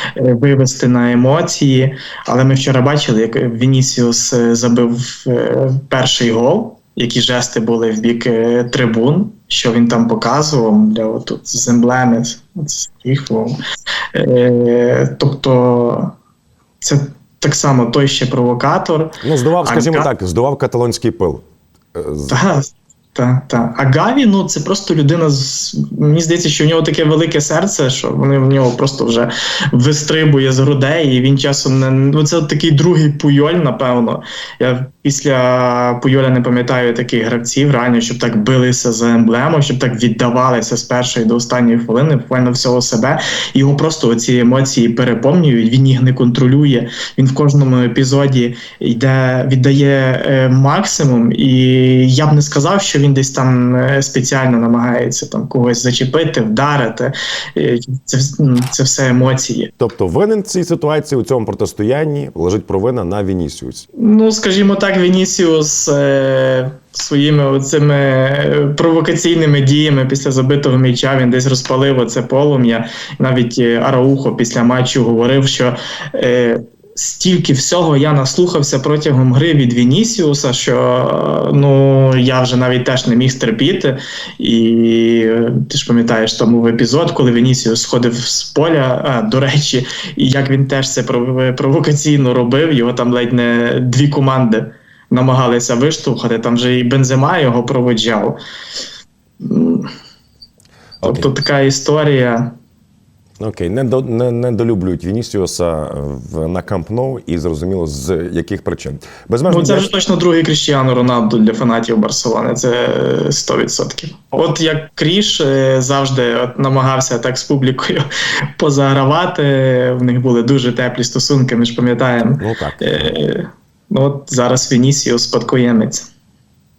е, вивести на емоції. Але ми вчора бачили, як Вінісіус е, забив е, перший гол, які жести були в бік трибун, що він там показував для отут з емблеми, з тобто, це так само той ще провокатор. Ну, здував, скажімо Га- так, здував каталонський пил. Е, з- Та, та. А Гаві, ну це просто людина з. Мені здається, що в нього таке велике серце, що вони в нього просто вже вистрибує з грудей, і він часом не. Ну, це такий другий пуйоль, напевно. Я після Пуйоля не пам'ятаю таких гравців, реально, щоб так билися за емблему, щоб так віддавалися з першої до останньої хвилини, буквально всього себе. Його просто ці емоції переповнюють, він їх не контролює. Він в кожному епізоді йде, віддає е, максимум, і я б не сказав, що він десь там е, спеціально намагається там когось зачепити, вдарити. Е, Це, це все емоції. Тобто винен в цій ситуації у цьому протистоянні лежить провина на Вінісіусі. Ну, скажімо так, Вінісіус е, своїми цими провокаційними діями після забитого м'яча він десь розпалив оце полум'я. Навіть е, Араухо після матчу говорив, що. Е, Стільки всього я наслухався протягом гри від Вінісіуса, що ну я вже навіть теж не міг стерпіти. І ти ж пам'ятаєш тому в епізод, коли Вінісіус сходив з поля. А, до речі, і як він теж це провокаційно робив, його там ледь не дві команди намагалися виштовхати. Там вже і Бензема його проводжав. Тобто така історія. Окей, не, до, не, не долюблюють Вінісіуса в, на Камп Ноу і зрозуміло з яких причин. Безмежно Ну, це вже точно другий Кріштіану Роналду для фанатів Барселони. Це е, 100%. От як Кріш е, завжди от намагався так з публікою позагравати. В них були дуже теплі стосунки, ми ж пам'ятаємо. Ну так. Е, Ну, от зараз Вінісіус спадкоємець.